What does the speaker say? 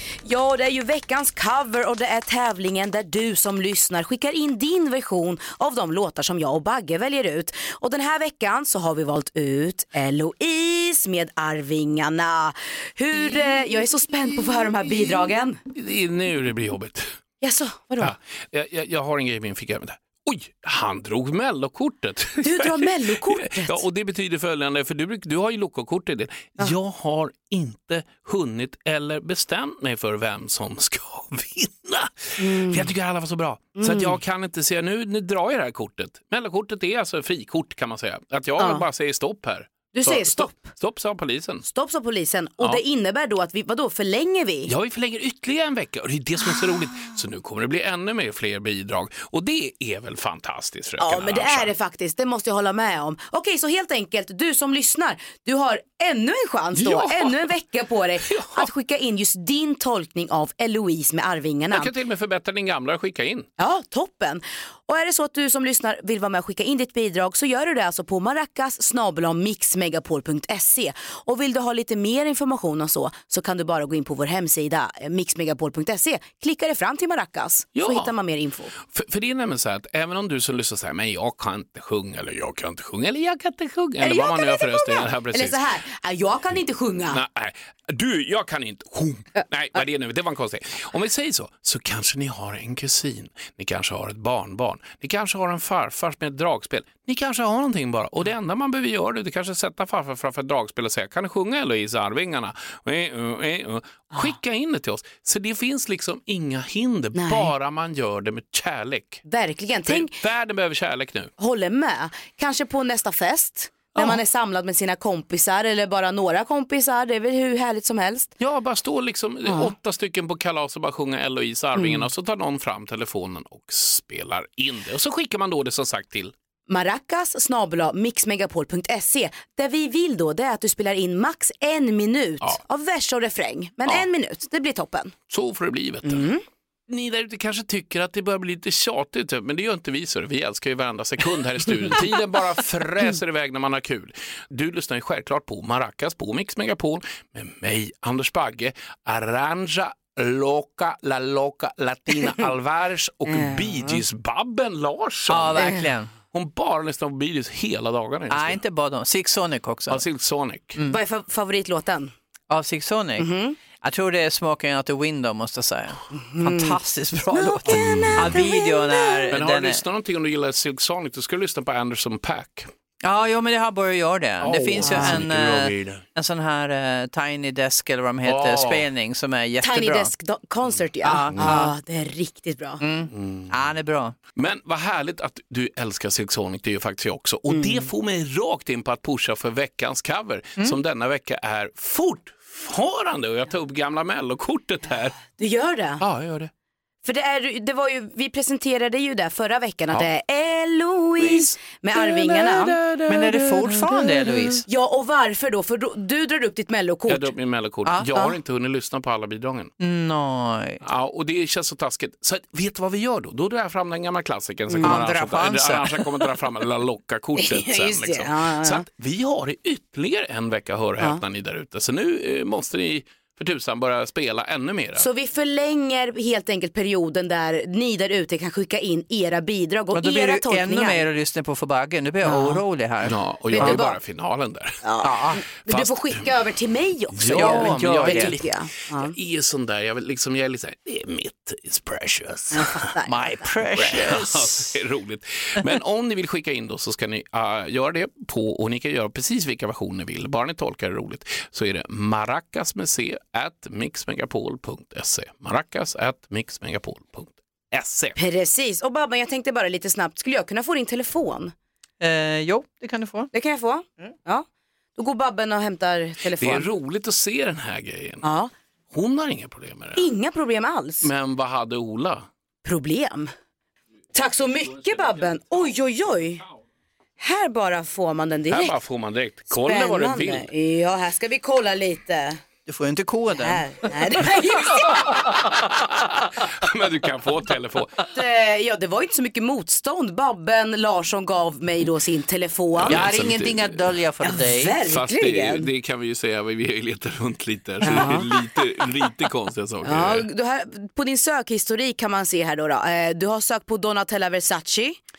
Ja, det är ju veckans cover och det är tävlingen där du som lyssnar skickar in din version av de låtar som jag och Bagge väljer ut. Och den här veckan så har vi valt ut Eloise med Arvingarna. Hur, eh, jag är så spänd på att få höra de här bidragen. Det är nu det blir jobbigt. Jaså, vadå? Ja, jag, jag, jag har en grej i min ficka. Vänta. Oj, han drog mellokortet. Du drar mellokortet? ja, och det betyder följande, för du, bruk- du har ju lokokortet i det. Jag har inte hunnit eller bestämt mig för vem som ska vinna. Mm. För jag tycker alla var så bra. Så att Mm. jag kan inte säga, nu, nu drar jag det här kortet. Mellokortet är alltså frikort kan man säga. Att jag Ja. bara säger stopp här. Du Så- säger stopp. Stopp sa polisen. Stopp sa polisen och Ja. det innebär då att vi, vadå förlänger vi? Ja, vi förlänger ytterligare en vecka och det är det som är så roligt. Så nu kommer det bli ännu mer fler bidrag och det är väl fantastiskt fröken Ja men det Arantxa? är det faktiskt, det måste jag hålla med om. Okej så helt enkelt, du som lyssnar, du har ännu en chans då, Ja. ännu en vecka på dig att skicka in just din tolkning av Eloise med Arvingarna. Jag kan till och med förbättra din gamla och skicka in. Ja, toppen. Och är det så att du som lyssnar vill vara med och skicka in ditt bidrag så gör du det alltså på maracas mixmegapol.se. Och vill du ha lite mer information och så så kan du bara gå in på vår hemsida eh, mixmegapol.se. Klicka dig fram till maracas så hittar man mer info. För, för det är nämligen så här att även om du som lyssnar säger men jag kan inte sjunga eller jag kan inte sjunga eller jag kan inte sjunga Eh, eller vad man nu har för röst. i den här, Eller precis. så här, "Ah, jag kan inte sjunga. Nej, du, jag kan inte. Hon. Nej, vad är det nu? Det var en konstig. Om vi säger så, så kanske ni har en kusin. Ni kanske har ett barnbarn. Ni kanske har en farfar med ett dragspel. Ni kanske har någonting bara. Och det enda man behöver göra det är att kanske sätta farfar framför ett dragspel och säga, kan du sjunga Eloise Arvingarna? Eh, eh, eh. Skicka in det till oss. Så det finns liksom inga hinder, bara man gör det med kärlek. Verkligen. Tänk, Världen behöver kärlek nu. håller med. Kanske på nästa fest. När man är samlad med sina kompisar eller bara några kompisar. Det är väl hur härligt som helst. Ja, bara stå liksom eh, åtta stycken på kalas och bara sjunga Eloise Arvingarna och så tar någon fram telefonen och spelar in det. Och så skickar man då det som sagt till Maracas snabel-a mixmegapol.se. Det vi vill då det är att du spelar in max en minut av vers och refräng. Men en minut, det blir toppen. Så får det bli. Vet du. Ni där ute kanske tycker att det börjar bli lite tjatigt, typ, men det gör inte vi. Så. Vi älskar ju varenda sekund här i studion. Tiden bara fräser iväg när man har kul. Du lyssnar ju självklart på Maracas på Mix Megapol med mig, Anders Bagge, Aranja Loca, La Loca, Latina Alvarez och Bee Gees-babben Larsson. Ja, verkligen. Hon bara lyssnar på Bee Gees hela dagarna. i den Nej, studion. inte Mm. bara dem. Six Sonic också. Ja, Silk Sonic. Vad är fa- favoritlåten? Av Six Sonic? Mhm. Jag tror det är Smoking Out the Window måste jag säga. Mhm. Fantastiskt bra låt. Ja, videon Men är... har den du är... lyssnat någonting om du gillar Silk Sonic, då ska du lyssna på Anderson Pack. Ja, jo, men det har börjat göra det. det Åh, finns ju wow. en, Vilken eh, bra video. en sån här eh, Tiny Desk eller vad de heter, Ja. spelning som är jättebra. Tiny Desk Do- Concert ja. Ja, Ah, ja. det är riktigt bra. Mm. Ja, det är bra. Men vad härligt att du älskar Silk Sonic, det gör faktiskt jag också. Och Mm. det får mig rakt in på att pusha för veckans cover, som denna vecka är fortfarande, och jag tar upp gamla mellokortet här. Du gör det? Ja, jag gör det. För det är, det var ju, vi presenterade ju det förra veckan att Ja. det är Eloise med Arvingarna. Men är det fortfarande Mm. Eloise? Ja och varför då? För då, du drar upp ditt mellokort. Jag drar upp min mellokort. Ja, jag har ja. inte hunnit lyssna på alla bidragen. Nej. Ja, och det känns så taskigt. Så att, vet du vad vi gör då? Då drar jag fram den gamla klassikern. Sen Mm. kommer Andra Arantxa- chansen. Arantxa kommer dra fram La Locka-kortet sen. Just det, Liksom. ja, ja, ja. Så att vi har i ytterligare en vecka, hör och häpna ni där ute. Så nu eh, måste ni för tusan börja spela ännu mer. Så vi förlänger helt enkelt perioden där ni där ute kan skicka in era bidrag och, Men då blir era det ju tolkningar. ännu mer att lyssna på för Bagge. Nu blir jag orolig här. Ja, och Vet jag har du ju vad? bara finalen där. Ja. Men Du Fast- får skicka över till mig också. Ja, men det gör det. tycker jag. Jag är sån där, jag, vill liksom, jag är lite så här, det är mitt, it's precious. My precious. Ja, det är roligt. Men om ni vill skicka in då så ska ni äh, göra det på, och ni kan göra precis vilka versioner ni vill, bara ni tolkar det roligt, så är det maracas med c at mixmegapol.se. Maracas at mixmegapol.se. Precis, och Babben jag tänkte bara lite snabbt, skulle jag kunna få din telefon? Eh, jo, det kan du få. Det kan jag få? Ja. Då går Babben och hämtar Mm. Det är telefonen. roligt att se den här grejen. Ja. Hon har inga problem med det. Inga problem alls. Men vad hade Ola? Problem. Tack så mycket Babben. Oj, oj, oj. Här bara får man Här den direkt. bara får man direkt, kolla vad du vill. Spännande. Ja, här ska vi kolla lite. Du får ju inte koden. Här. Nej, det var ju- Men du kan få telefon. Eh, ja, det var ju inte så mycket motstånd. Babben Larsson gav mig då sin telefon. Ja, Jag har Alltså, ingenting det- att dölja för Alltså, dig. Verkligen. Fast det, det kan vi ju säga, vi har ju letat runt lite här, så det är lite, lite konstiga saker. Ja, du har, på din sökhistorik kan man se här då. då. Eh, du har sökt på Donatella Versace.